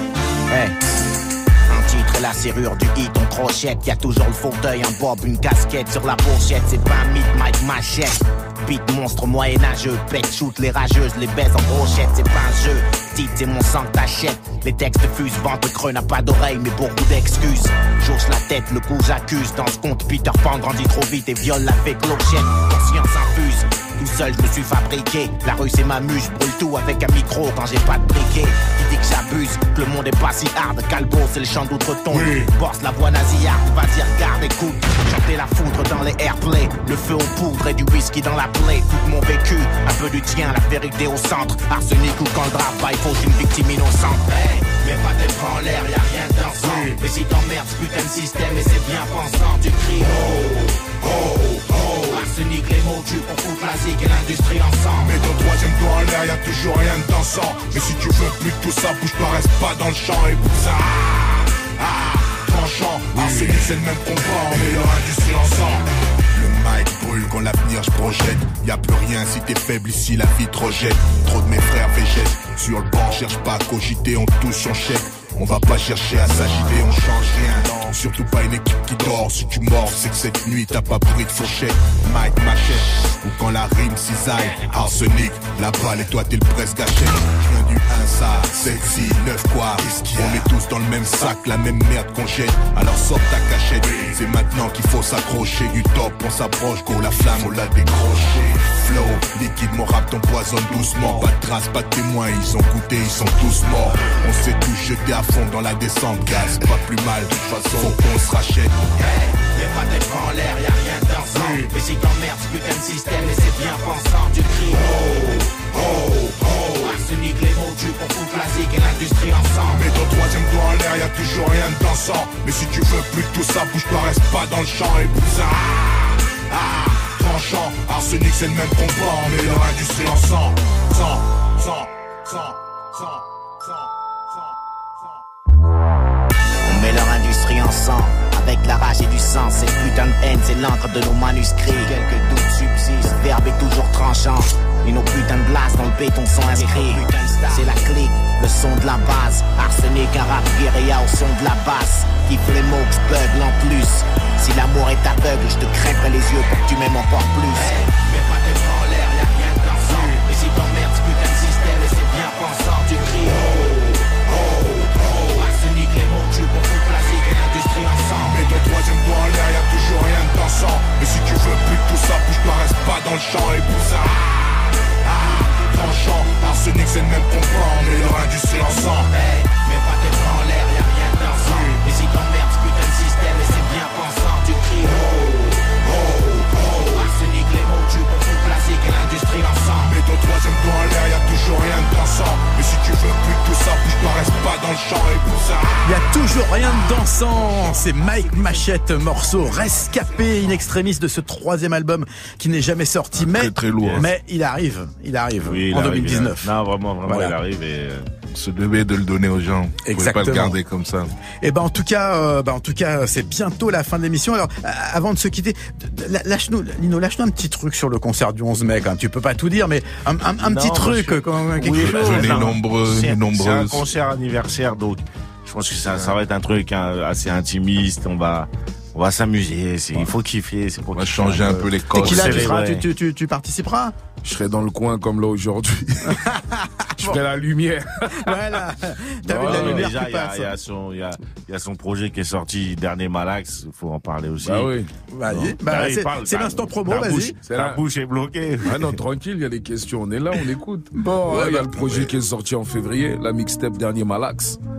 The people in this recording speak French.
Eh. Un titre la serrure du hit, on crochette. Y a toujours le fauteuil, un bob, une casquette sur la pochette. C'est pas un mythe, Mike Machette. Beat monstre moyenâgeux, pète shoot les rageuses, les baise en brochette, c'est pas un jeu. Titre, c'est mon sang que t'achètes. Les textes fusent, ventre creux n'a pas d'oreille, mais beaucoup d'excuses. J'ose la tête, le coup j'accuse. Dans ce compte, Peter Pan grandit trop vite et viole la fée clochette. Conscience infuse. Tout seul, je me suis fabriqué. La rue, c'est ma muse. Je brûle tout avec un micro quand j'ai pas de briquet. Qui dit que j'abuse, que le monde est pas si hard. Calbo, c'est le chant d'outre-tombe. Bosse la voix nasillarde, vas-y, regarde, écoute. Chanter la foudre dans les airplays. Le feu aux poudres et du whisky dans la plaie. Tout mon vécu, un peu du tien, la vérité au centre. Arsenic ou quand il faut une victime innocente. Hey, mets pas tes bras en l'air, y'a rien de dansant. Mais si t'emmerdes, ce putain de système, et c'est bien pensant, tu cries oh, oh, oh. Arsenic, les mots tu pour foutre la zig et l'industrie ensemble. Mets ton troisième doigt en l'air, y'a toujours rien de dansant. Mais si tu veux plus tout ça, bouge pas, reste pas dans le champ et bouge ça. Ah, ah, tranchant. Arsenic, c'est le même combat, on met leur industrie ensemble. Le mic brûle quand l'avenir je projette. Y a plus rien si t'es faible ici, la vie te rejette. Trop de mes frères végètent. Sur le banc, cherche pas à cogiter, on touche son chèque. On va pas chercher à s'agiter, on change rien. Surtout pas une équipe qui dort. Si tu mords, c'est que cette nuit t'as pas pris de fourchette. Mike machette, ou quand la rime cisaille. Arsenic, la balle et toi t'es le presse gâchette. Je viens du 1 ça, 7, 6, 9 quoi. On est tous dans le même sac, la même merde qu'on jette. Alors sors ta cachette, c'est maintenant qu'il faut s'accrocher. Du top, on s'approche, go la flamme, on l'a décroché. Flow, liquide, mon rap t'empoisonne doucement. Pas de traces, pas de témoins, ils ont goûté, ils sont tous morts. On s'est tous jetés à fond dans la descente, gaz, pas plus mal, de toute façon, faut qu'on se rachète. Y'a pas d'être en l'air, y'a rien de dansant. Mais si t'emmerdes, ce putain de système, et c'est bien pensant, tu cries oh, oh, oh. Arsenic, les mots tu pour la zig et l'industrie ensemble. Mets ton troisième doigt en l'air, y'a toujours rien de dansant. Mais si tu veux plus de tout ça, bouge pas, reste pas dans le champ et bouge ça. Ah, ah, tranchant, arsenic c'est le même combat, met leur industrie ensemble. Sans, sans, sans, sans, sans. Leur industrie ensemble. Avec la rage et du sang, cette putain de haine, c'est l'encre de nos manuscrits. Quelques doutes subsistent, le verbe est toujours tranchant. Et nos putains de glaces dans le béton sont inscrits. C'est la clique, le son de la base. Arsenic, rap guérilla au son de la basse. Kiffe les mots que en plus. Si l'amour est aveugle, je te crèverai les yeux pour que tu m'aimes encore plus. Pas, dans le champ et ça. Ah, ah, tranchant, arsenic c'est le même combat, on met leur industrie ensemble. Hey, troisième doigt en l'air, y'a toujours rien de dansant. Mais si tu veux plus de tout ça, bouge pas, reste pas dans le champ et bouge ça. Il y a toujours rien de dansant. C'est Mike Machette, morceau rescapé in extremis de ce troisième album qui n'est jamais sorti. Mais, très lourd. hein. mais il arrive, il arrive Oui, il en arrive, 2019. il arrive. Non, vraiment, vraiment, Voilà. il arrive et. Euh, On se devait de le donner aux gens. On pouvait pas Exactement. le garder comme ça. Et ben en tout cas, euh, ben en tout cas, c'est bientôt la fin de l'émission. Alors, euh, avant de se quitter, lâche-nous, Lino, lâche-nous un petit truc sur le concert du 11 mai. Quand même. Tu peux pas tout dire, mais un, un- un Non, petit truc, je- quand- quelque Oui, chose. non. nombreux, C'est- C'est un nombreuses. concert anniversaire, donc je pense que ça, ça va être un truc hein, assez intimiste. On va, on va s'amuser. c'est- Il faut kiffer. C'est pour On va changer un peu les codes. qui là, tu, seras- tu, tu, tu, tu participeras Je serai dans le coin comme là aujourd'hui. je ferai la lumière. Voilà. T'as vu Ouais, la lumière déjà, il y a- passe. il y, a son, il y a, il y a son projet qui est sorti, dernier Malax. Il faut en parler aussi. Bah oui. Vas-y. Bah, Allez, c'est- l'instant promo, vas-y. la- bouche est bloquée. Ah non, tranquille, il y a des questions. On est là, on écoute. Bon, Ouais, il y a bah, le projet qui est sorti en février, la mixtape Dernier Malax.